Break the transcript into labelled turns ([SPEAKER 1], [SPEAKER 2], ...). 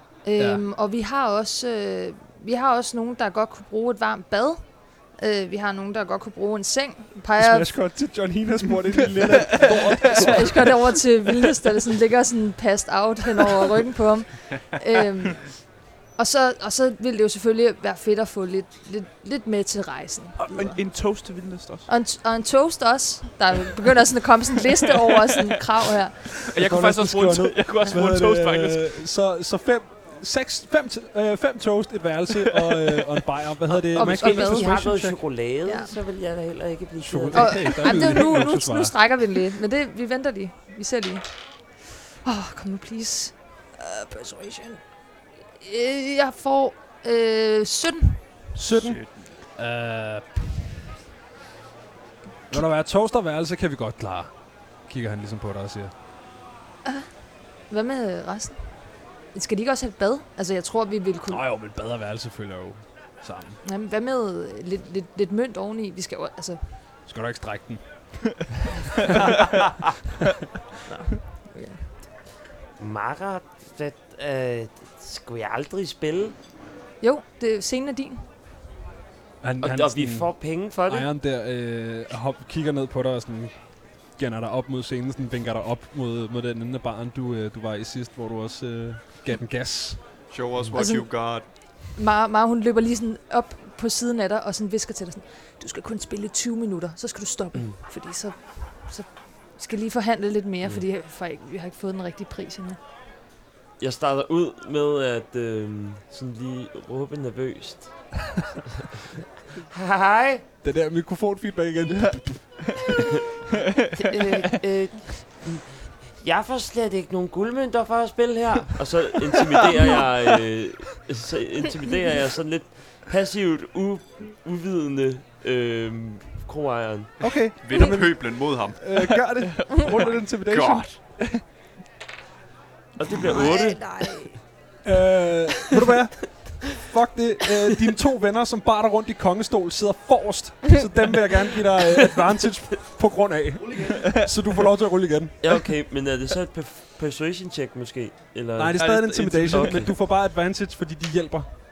[SPEAKER 1] Ja.
[SPEAKER 2] Øhm, Og vi har også øh, vi har også nogen, der godt kunne bruge et varmt bad. Øh, vi har nogen, der godt kunne bruge en seng. Peger
[SPEAKER 1] Smash kommer til John Hina spurgte ind i lidt.
[SPEAKER 2] jeg skal over til Vildes, der sådan ligger sådan passed out hen over ryggen på ham. Øhm, og, så, og så ville det jo selvfølgelig være fedt at få lidt, lidt, lidt med til rejsen.
[SPEAKER 3] Og en, en toast til Vildnest også.
[SPEAKER 2] Og en, og en toast også. Der begynder sådan at komme sådan en liste over sådan en krav her.
[SPEAKER 3] Jeg kunne faktisk også bruge en, to- jeg kunne også bruge en toast, faktisk.
[SPEAKER 1] Så, så fem, seks, fem, t- øh, fem toast, et værelse og, øh, og en bajer. Hvad hedder det?
[SPEAKER 2] Og-
[SPEAKER 1] Man
[SPEAKER 2] og
[SPEAKER 1] skal ind
[SPEAKER 2] hvad?
[SPEAKER 1] på
[SPEAKER 4] hvis jeg har
[SPEAKER 1] situation
[SPEAKER 4] noget
[SPEAKER 1] check.
[SPEAKER 4] chokolade,
[SPEAKER 2] Ja.
[SPEAKER 4] ja. så vil jeg da heller ikke blive ked af
[SPEAKER 1] Chokolade.
[SPEAKER 4] det.
[SPEAKER 2] Og,
[SPEAKER 1] Okay, der er
[SPEAKER 2] jamen, det er
[SPEAKER 1] vi
[SPEAKER 2] jo nu, nu,
[SPEAKER 1] luksusvarer.
[SPEAKER 2] nu strækker vi den lidt. Men det, vi venter lige. Vi ser lige. Åh, oh, kom nu, please. Uh, persuasion. Øh, Jeg får øh, 17.
[SPEAKER 1] 17. Øh, Når der er toast og værelse, kan vi godt klare. Kigger han ligesom på dig og siger.
[SPEAKER 2] Hvad med resten? Skal de ikke også have et bad? Altså, jeg tror, vi ville kunne...
[SPEAKER 1] Nå jo, men bedre værelse følger jo sammen.
[SPEAKER 2] Jamen, hvad med øh, lidt, lidt, lidt mønt oveni? Vi skal jo, altså...
[SPEAKER 1] Skal du ikke strække den?
[SPEAKER 4] Marat, det, øh, skulle jeg aldrig spille?
[SPEAKER 2] Jo, det, scenen er din.
[SPEAKER 1] Han,
[SPEAKER 4] Og, og vi får penge for det.
[SPEAKER 1] Ejeren der øh, hop, kigger ned på dig og sådan gænder dig op mod scenen, sådan vinker dig op mod, mod den ende af baren, du, øh, du var i sidst, hvor du også øh, gav den gas.
[SPEAKER 5] Show us what
[SPEAKER 2] Altså-
[SPEAKER 5] you got.
[SPEAKER 2] Mara, Mara, hun løber lige sådan op på siden af dig og sådan visker til dig sådan, du skal kun spille i 20 minutter, så skal du stoppe, mm. fordi så, så skal jeg lige forhandle lidt mere, mm. fordi jeg, for jeg, jeg har ikke fået den rigtige pris endnu.
[SPEAKER 4] Jeg starter ud med at øh, sådan lige råbe nervøst. Hej.
[SPEAKER 1] Det der mikrofonfeedback igen.
[SPEAKER 4] øh, øh, jeg får slet ikke nogen guldmønter for at spille her. Og så intimiderer jeg, øh, så intimiderer jeg sådan lidt passivt u- uvidende øh, kroejeren.
[SPEAKER 1] Okay,
[SPEAKER 5] Vender pøblen mod ham.
[SPEAKER 1] øh, gør det. Ruller den intimidation.
[SPEAKER 5] Godt.
[SPEAKER 4] Og det bliver 8.
[SPEAKER 2] nej.
[SPEAKER 1] Øh, ved du hvad? Fuck det. Øh, dine to venner, som bar dig rundt i kongestol, sidder forrest. Så dem vil jeg gerne give dig øh, advantage på grund af. Så du får lov til at rulle igen.
[SPEAKER 4] Ja, okay, men er det så et per- persuasion check måske? Eller?
[SPEAKER 1] Nej, det er stadig en
[SPEAKER 3] det er
[SPEAKER 1] intimidation,
[SPEAKER 4] intimidation.
[SPEAKER 1] men du får bare advantage, fordi de hjælper.